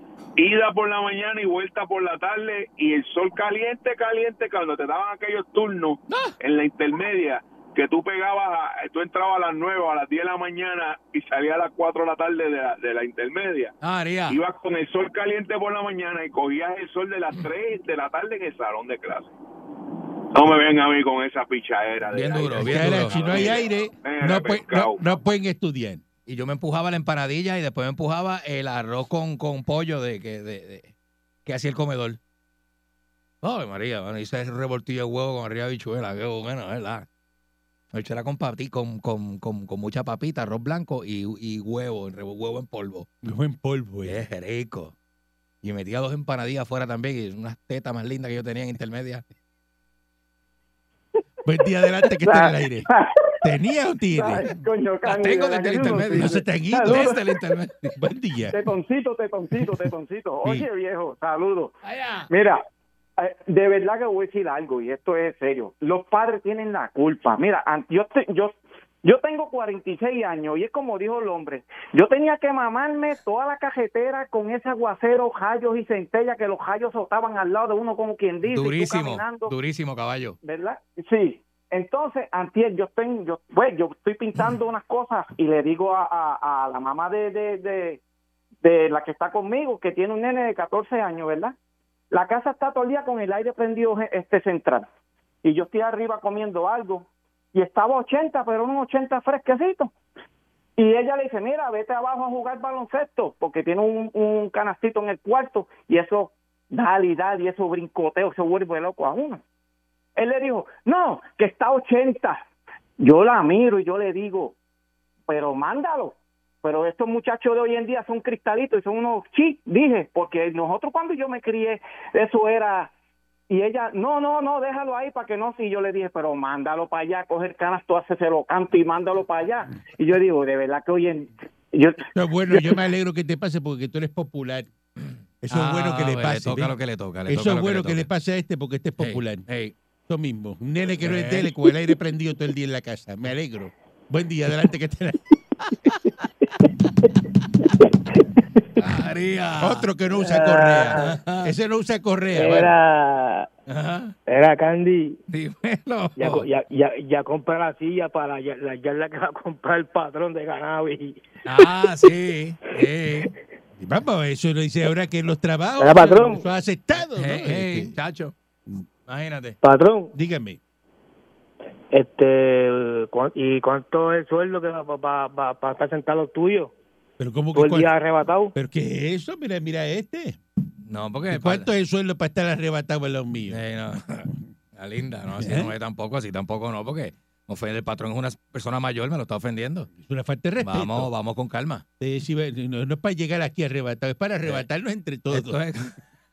ida por la mañana y vuelta por la tarde. Y el sol caliente, caliente, cuando te daban aquellos turnos en la intermedia, que tú pegabas, a- tú entrabas a las 9 a las 10 de la mañana y salías a las 4 de la tarde de la, de la intermedia. Ah, María. Ibas con el sol caliente por la mañana y cogías el sol de las Mm. 3 de la tarde en el salón de clase. No me vengan a mí con esa pichadera. de Bien aire. duro, bien Ya era, duro. Si no hay aire, Mira, no, pue- pescado. no- no pueden estudiar. Y yo me empujaba la empanadilla y después me empujaba el arroz con, con pollo de que, de, de- que hacía el comedor. Ay, María, bueno, hice el revoltillo de huevo con arriba de bichuela, qué bueno, ¿verdad? Bichuela con, papi, con, con, con, con mucha papita, arroz blanco y, y huevo, re- huevo en polvo. Hijo en polvo. eh. Qué rico. Y metía dos empanadillas afuera también, y unas tetas más lindas que yo tenía en intermedia. Buen día adelante que está en el aire. ¿Tenía o tiene? Ay, coño, Las Cani, tengo de desde el verdad que tú no intermedio. No sirves. se te han ido. Saludos. Desde el intermedio. Buen día. Tetoncito, tetoncito, tetoncito. Sí. Oye, viejo, saludos. Allá. Mira, eh, de verdad que voy a decir algo y esto es serio. Los padres tienen la culpa. Mira, an- yo te- yo yo tengo 46 años y es como dijo el hombre, yo tenía que mamarme toda la cajetera con ese aguacero, rayos y centella que los rayos soltaban al lado de uno como quien dice, y tú Durísimo, caminando. durísimo, caballo. ¿verdad? Sí. Entonces, antier, yo estoy, yo, pues, yo estoy pintando unas cosas y le digo a, a- a la mamá de, de, de, de la que está conmigo, que tiene un nene de 14 años, ¿verdad? La casa está todo el día con el aire prendido eh, este central. Y yo estoy arriba comiendo algo. Y estaba 80, pero unos 80 fresquecitos. Y ella le dice, mira, vete abajo a jugar baloncesto, porque tiene un, un canastito en el cuarto. Y eso, dale, y dale, y eso brincoteo, se vuelve loco a uno. Él le dijo, no, que está a 80. Yo la miro y yo le digo, pero mándalo. Pero estos muchachos de hoy en día son cristalitos y son unos chi, dije, porque nosotros cuando yo me crié, eso era. Y ella, no, no, no, déjalo ahí para que no. Si yo le dije, pero mándalo para allá, coge el canasto, hace se lo canto y mándalo para allá. Y yo digo, de verdad que hoy en. Yo, Eso es bueno, yo me alegro que te pase porque tú eres popular. Eso es bueno que le Ah, pase. Le toca ¿ves? lo que le toca. le Eso toca es lo bueno que le toca. pase a este porque este es popular. Ey, Eso mismo. Un nene que no es Ey. tele con el aire prendido todo el día en la casa. Me alegro. Buen día, adelante que te ey. María. Otro que no usa correa. Ese no usa correa. vale. Era, Ajá, era Candy, Dímelo. ya, co- ya, ya, ya compra la silla para ya- la yarda que va a comprar el patrón de Cannabis. Ah, sí. eh, sí. Y Vamos, eso lo dice ahora que los trabajos. Era patrón. Eso ha aceptado, ¿no? Ey, ey, Este, eh, chacho. Imagínate. Patrón, dígame. este, ¿cu- ¿y cuánto es el sueldo que va para estar sentado tuyo? Pero ¿cómo Todo que el día cuánto? arrebatado. ¿Pero qué es eso? Mira, mira este. No, porque. ¿Cuánto es el sueldo para estar arrebatado en los míos? Ey, Eh, no. La linda, no, así ¿Eh? no es tampoco, así tampoco no, porque ofende el patrón es una persona mayor, me lo está ofendiendo. Es una falta de respeto. Vamos, vamos con calma. Eh, sí, va- no, no es para llegar aquí arrebatado, es para arrebatarnos entre todos. Eh, Esto es, esto